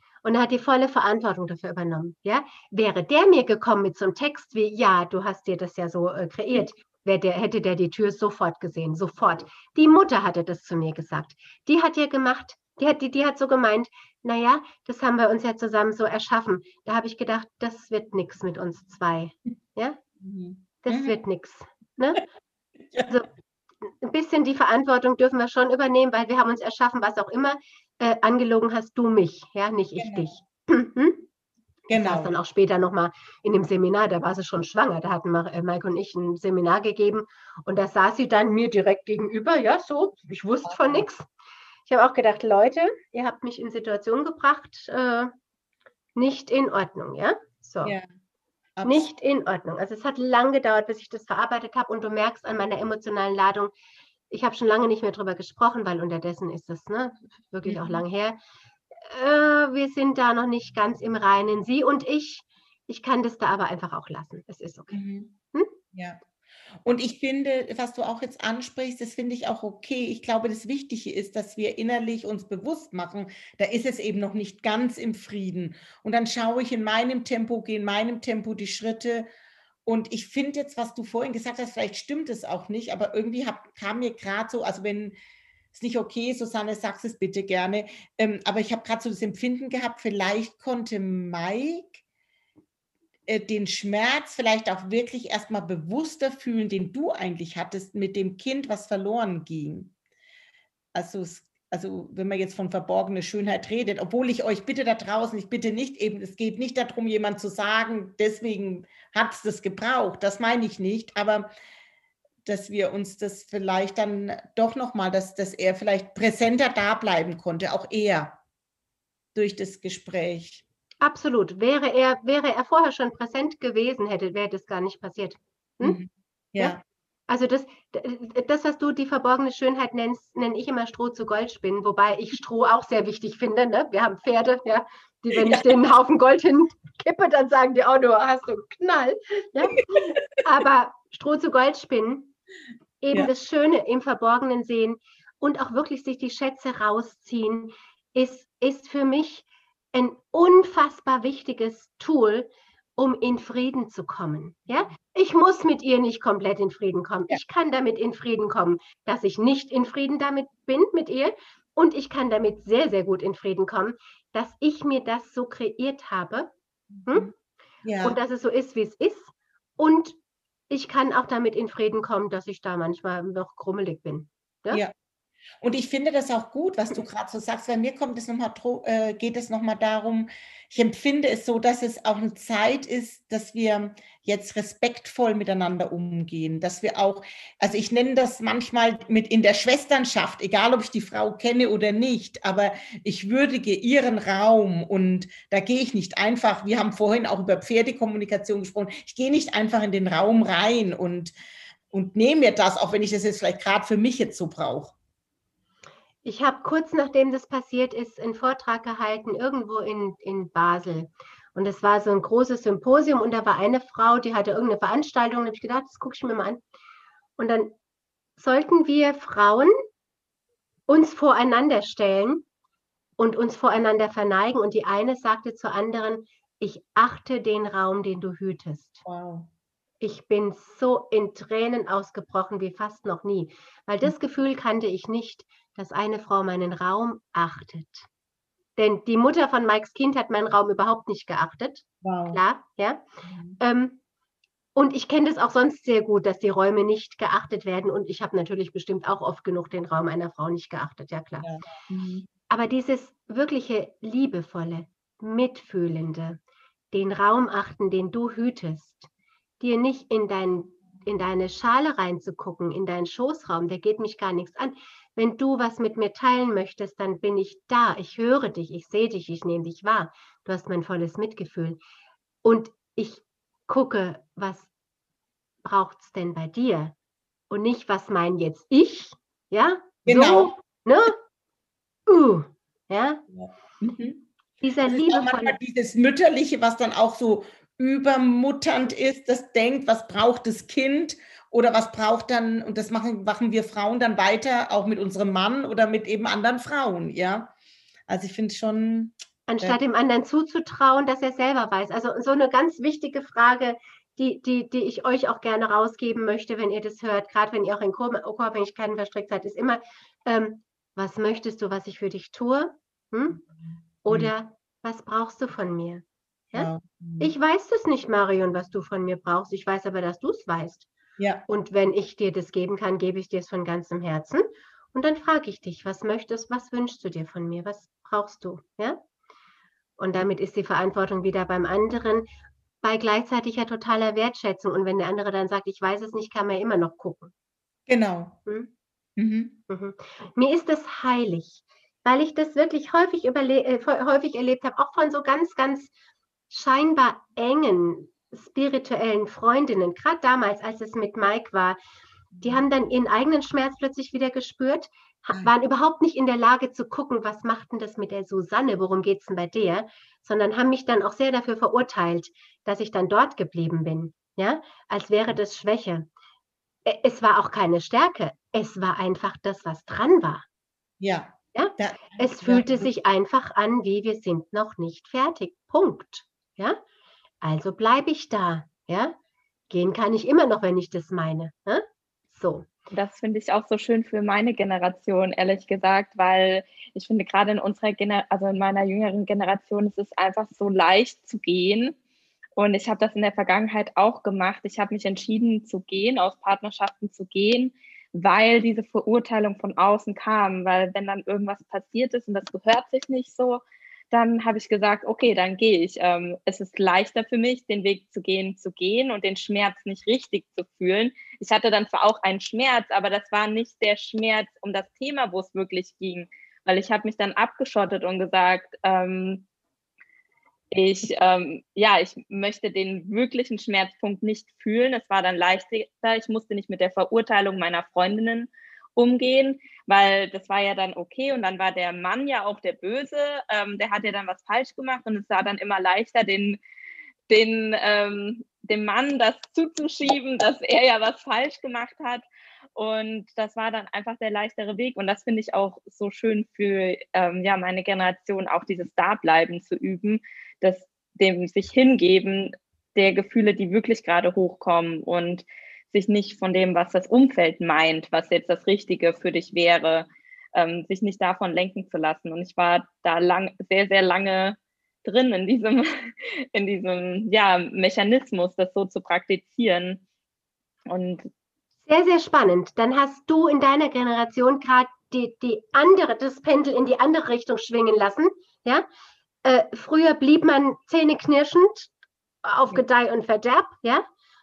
Und er hat die volle Verantwortung dafür übernommen. Ja? Wäre der mir gekommen mit so einem Text wie, ja, du hast dir das ja so äh, kreiert, der, hätte der die Tür sofort gesehen, sofort. Die Mutter hatte das zu mir gesagt. Die hat ja gemacht, die hat, die, die hat so gemeint, naja, das haben wir uns ja zusammen so erschaffen. Da habe ich gedacht, das wird nichts mit uns zwei. Ja? Mhm. Das mhm. wird nichts. Ne? Also, ein bisschen die Verantwortung dürfen wir schon übernehmen, weil wir haben uns erschaffen, was auch immer äh, angelogen hast du mich, ja, nicht ich genau. dich. hm? Genau. Das dann auch später nochmal in dem Seminar, da war sie schon schwanger, da hatten äh, Mike und ich ein Seminar gegeben und da saß sie dann mir direkt gegenüber, ja, so, ich wusste von nichts. Ich habe auch gedacht, Leute, ihr habt mich in Situationen gebracht, äh, nicht in Ordnung, ja? So. Ja, nicht in Ordnung. Also es hat lang gedauert, bis ich das verarbeitet habe und du merkst an meiner emotionalen Ladung, ich habe schon lange nicht mehr darüber gesprochen, weil unterdessen ist es ne, wirklich mhm. auch lang her. Äh, wir sind da noch nicht ganz im Reinen. Sie und ich, ich kann das da aber einfach auch lassen. Es ist okay. Mhm. Hm? Ja. Und ich finde, was du auch jetzt ansprichst, das finde ich auch okay. Ich glaube, das Wichtige ist, dass wir innerlich uns bewusst machen, da ist es eben noch nicht ganz im Frieden. Und dann schaue ich in meinem Tempo, gehe in meinem Tempo die Schritte und ich finde jetzt, was du vorhin gesagt hast, vielleicht stimmt es auch nicht, aber irgendwie hab, kam mir gerade so, also wenn es nicht okay ist, Susanne, sag es bitte gerne, ähm, aber ich habe gerade so das Empfinden gehabt, vielleicht konnte Mike den Schmerz vielleicht auch wirklich erstmal bewusster fühlen, den du eigentlich hattest mit dem Kind, was verloren ging. Also, also wenn man jetzt von verborgene Schönheit redet, obwohl ich euch bitte da draußen, ich bitte nicht eben, es geht nicht darum, jemand zu sagen, deswegen hat es das gebraucht, das meine ich nicht, aber dass wir uns das vielleicht dann doch nochmal, dass, dass er vielleicht präsenter da bleiben konnte, auch er durch das Gespräch. Absolut. Wäre er, wäre er vorher schon präsent gewesen, hätte, wäre das gar nicht passiert. Hm? Mhm. Ja. ja. Also das, das, was du die verborgene Schönheit nennst, nenne ich immer Stroh zu Gold spinnen, wobei ich Stroh auch sehr wichtig finde. Ne? Wir haben Pferde, ja, die, wenn ja. ich den Haufen Gold hinkippe, dann sagen die auch nur, hast du einen Knall. Ja? Aber Stroh zu Gold spinnen, eben ja. das Schöne im Verborgenen sehen und auch wirklich sich die Schätze rausziehen, ist, ist für mich ein unfassbar wichtiges Tool, um in Frieden zu kommen. Ja? Ich muss mit ihr nicht komplett in Frieden kommen. Ja. Ich kann damit in Frieden kommen, dass ich nicht in Frieden damit bin mit ihr. Und ich kann damit sehr, sehr gut in Frieden kommen, dass ich mir das so kreiert habe. Hm? Mhm. Ja. Und dass es so ist, wie es ist. Und ich kann auch damit in Frieden kommen, dass ich da manchmal noch krummelig bin. Ja? ja. Und ich finde das auch gut, was du gerade so sagst. Bei mir kommt es noch mal, äh, geht es nochmal darum, ich empfinde es so, dass es auch eine Zeit ist, dass wir jetzt respektvoll miteinander umgehen, dass wir auch, also ich nenne das manchmal mit in der Schwesternschaft, egal ob ich die Frau kenne oder nicht, aber ich würdige ihren Raum und da gehe ich nicht einfach, wir haben vorhin auch über Pferdekommunikation gesprochen, ich gehe nicht einfach in den Raum rein und, und nehme mir das, auch wenn ich das jetzt vielleicht gerade für mich jetzt so brauche. Ich habe kurz nachdem das passiert ist, einen Vortrag gehalten, irgendwo in, in Basel. Und es war so ein großes Symposium und da war eine Frau, die hatte irgendeine Veranstaltung. Und habe ich gedacht, das gucke ich mir mal an. Und dann sollten wir Frauen uns voreinander stellen und uns voreinander verneigen. Und die eine sagte zur anderen, ich achte den Raum, den du hütest. Wow. Ich bin so in Tränen ausgebrochen wie fast noch nie, weil das Gefühl kannte ich nicht dass eine Frau meinen Raum achtet. Denn die Mutter von Mikes Kind hat meinen Raum überhaupt nicht geachtet. Wow. Klar, ja. Mhm. Ähm, und ich kenne das auch sonst sehr gut, dass die Räume nicht geachtet werden. Und ich habe natürlich bestimmt auch oft genug den Raum einer Frau nicht geachtet, ja klar. Ja. Mhm. Aber dieses wirkliche liebevolle, mitfühlende, den Raum achten, den du hütest, dir nicht in, dein, in deine Schale reinzugucken, in deinen Schoßraum, der geht mich gar nichts an. Wenn du was mit mir teilen möchtest, dann bin ich da. Ich höre dich, ich sehe dich, ich nehme dich wahr. Du hast mein volles Mitgefühl. Und ich gucke, was braucht es denn bei dir? Und nicht, was mein jetzt ich? Ja? Genau. So, ne? Uh, ja? ja. Mhm. Dieser liebevolle. Dieses Mütterliche, was dann auch so übermutternd ist, das denkt, was braucht das Kind oder was braucht dann, und das machen, machen wir Frauen dann weiter, auch mit unserem Mann oder mit eben anderen Frauen, ja. Also ich finde schon. Anstatt äh, dem anderen zuzutrauen, dass er selber weiß. Also so eine ganz wichtige Frage, die, die, die ich euch auch gerne rausgeben möchte, wenn ihr das hört, gerade wenn ihr auch in Co-Abhängigkeiten verstrickt seid, ist immer, ähm, was möchtest du, was ich für dich tue? Hm? Oder mhm. was brauchst du von mir? Ja? ja. Mhm. Ich weiß das nicht, Marion, was du von mir brauchst. Ich weiß aber, dass du es weißt. Ja. Und wenn ich dir das geben kann, gebe ich dir es von ganzem Herzen. Und dann frage ich dich, was möchtest, was wünschst du dir von mir? Was brauchst du? Ja? Und damit ist die Verantwortung wieder beim anderen bei gleichzeitiger totaler Wertschätzung. Und wenn der andere dann sagt, ich weiß es nicht, kann man ja immer noch gucken. Genau. Hm? Mhm. Mhm. Mir ist das heilig, weil ich das wirklich häufig, äh, häufig erlebt habe, auch von so ganz, ganz scheinbar engen spirituellen Freundinnen, gerade damals, als es mit Mike war, die haben dann ihren eigenen Schmerz plötzlich wieder gespürt, waren überhaupt nicht in der Lage zu gucken, was macht denn das mit der Susanne, worum geht es denn bei der, sondern haben mich dann auch sehr dafür verurteilt, dass ich dann dort geblieben bin, ja, als wäre das Schwäche. Es war auch keine Stärke, es war einfach das, was dran war. Ja. ja? Da, es fühlte ja. sich einfach an, wie wir sind noch nicht fertig. Punkt. Ja. Also bleibe ich da. Ja? Gehen kann ich immer noch, wenn ich das meine. Ne? So. Das finde ich auch so schön für meine Generation, ehrlich gesagt, weil ich finde, gerade in unserer Gener also in meiner jüngeren Generation ist es einfach so leicht zu gehen. Und ich habe das in der Vergangenheit auch gemacht. Ich habe mich entschieden zu gehen, aus Partnerschaften zu gehen, weil diese Verurteilung von außen kam, weil wenn dann irgendwas passiert ist und das gehört sich nicht so, dann habe ich gesagt, okay, dann gehe ich. Ähm, es ist leichter für mich, den Weg zu gehen, zu gehen und den Schmerz nicht richtig zu fühlen. Ich hatte dann zwar auch einen Schmerz, aber das war nicht der Schmerz um das Thema, wo es wirklich ging, weil ich habe mich dann abgeschottet und gesagt, ähm, ich, ähm, ja, ich möchte den wirklichen Schmerzpunkt nicht fühlen. Es war dann leichter. Ich musste nicht mit der Verurteilung meiner Freundinnen umgehen, weil das war ja dann okay und dann war der Mann ja auch der Böse, ähm, der hat ja dann was falsch gemacht und es war dann immer leichter, den, den, ähm, dem Mann das zuzuschieben, dass er ja was falsch gemacht hat. Und das war dann einfach der leichtere Weg. Und das finde ich auch so schön für ähm, ja, meine Generation, auch dieses Dableiben zu üben, das dem sich hingeben der Gefühle, die wirklich gerade hochkommen und sich nicht von dem, was das Umfeld meint, was jetzt das Richtige für dich wäre, ähm, sich nicht davon lenken zu lassen. Und ich war da lang, sehr, sehr lange drin in diesem, in diesem ja, Mechanismus, das so zu praktizieren. Und sehr, sehr spannend. Dann hast du in deiner Generation gerade die, die andere, das Pendel in die andere Richtung schwingen lassen. Ja? Äh, früher blieb man zähneknirschend auf Gedeih und Verderb, ja